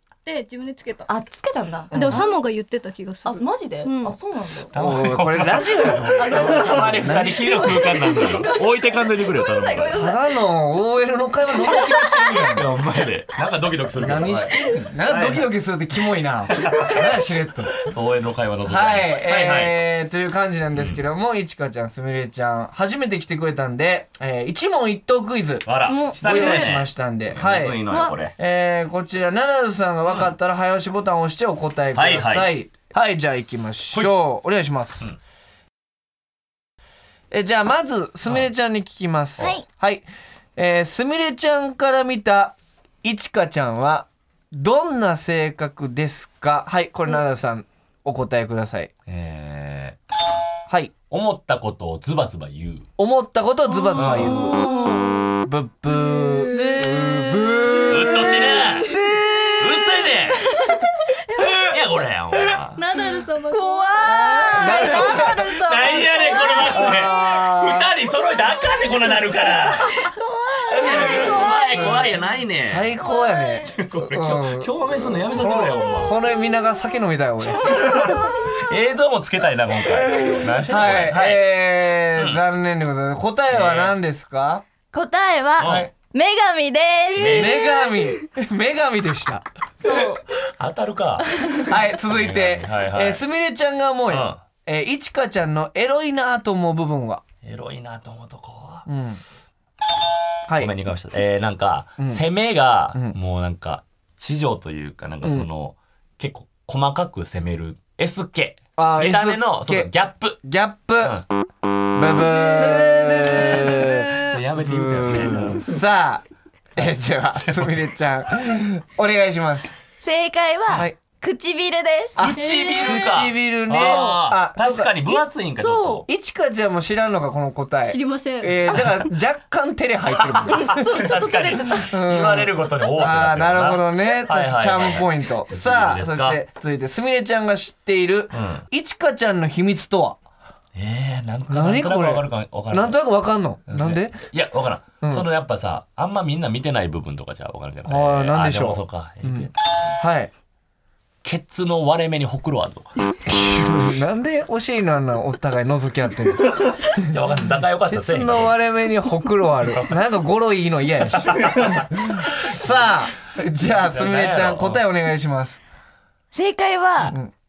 で自分でつけたあ、つけたんだ。でもサモが言ってた気がすあ、るマジで。うんあ、そうなんだ。これラジオやぞたまに二人きりの空間なんだよ。置いてかんといてくれよ、頼むから。ただの OL の会話のぞき見してるやんいやお前で。なんかドキドキするけど。何してんのなんかドキドキするってキモいな何やしれっとおい応援の会話のことはい、はい。えーという感じなんですけども、いちかちゃん、すみれちゃん、初めて来てくれたんで、えー一問一答クイズ、あら、久ご々用や意しねましたんで、ははい。むずいい。のよ、これ。えーこちら、ナダルさんが分かったら、早押しボタンを押してお答えください。は、はいいははいじゃあ行きましょう。お願いします。えじゃあ、まず、すみれちゃんに聞きます。はい。はい。えーすみれちゃんから見た、いちかちゃんは、どんな性格ですかはいこれ奈良さんお答えくださいえー、はい思ったことをズバズバ言う。思ったことをズバズバ言うブッブーブーうっとしいね。うるさいね。何やこれ。お前ナダル様怖いなるなんやねんこれマジで。二人揃えてあかんねんこんななるから。怖い怖いやないねん。最高や ねこれ今日共鳴するのやめさせろよおこのみんなが酒飲みたい俺前。映像もつけたいな今回。何してんのこはい、れ。はい。えー残念でございます答えは何ですか、答えははい女神ですえー 女神女神でした当たるか。はい続いて、はいはいえーすみれちゃんが思う、うんえーいちかちゃんのエロいなと思う部分はエロいなと思うとこは。うんはごめんいにかました。えー、なんか、攻めが、もうなんか、地上というか、なんかその、結構細かく攻める SK。あー見た目の、 SK そのギャップ。ギャップ、うブブーやめてみたよね。さあ、えーで はすみれちゃんお願いします正解ははい唇ですあ唇か。唇ねあーあそう確かに分厚いんか、ちょっと。いちかちゃんも知らんのかこの答え知りません、えー、だから若干テレ入ってるもん確かに。言われることに多くああなってるなるほどねはいはいはい私チャームポイントさいいあでそすかして続いてすみれちゃんが知っているんいちかちゃんの秘密とはえー、なんか、なん何とこなくれわかるかわかるなんとなくわかんのなんでいや、わからん。そのやっぱさ、あんまみんな見てない部分とかじゃわからんけど。あーなんでしょうあもそうか。はいケツの割れ目にほくろあるとか。 なんでお尻の穴をお互い覗き合って るじゃあ分かんない。仲良かったせい鉄に。の割れ目にほくろ あるなんかゴロいいの嫌や しさあじゃあすみれちゃん答えお願いします正解は、ん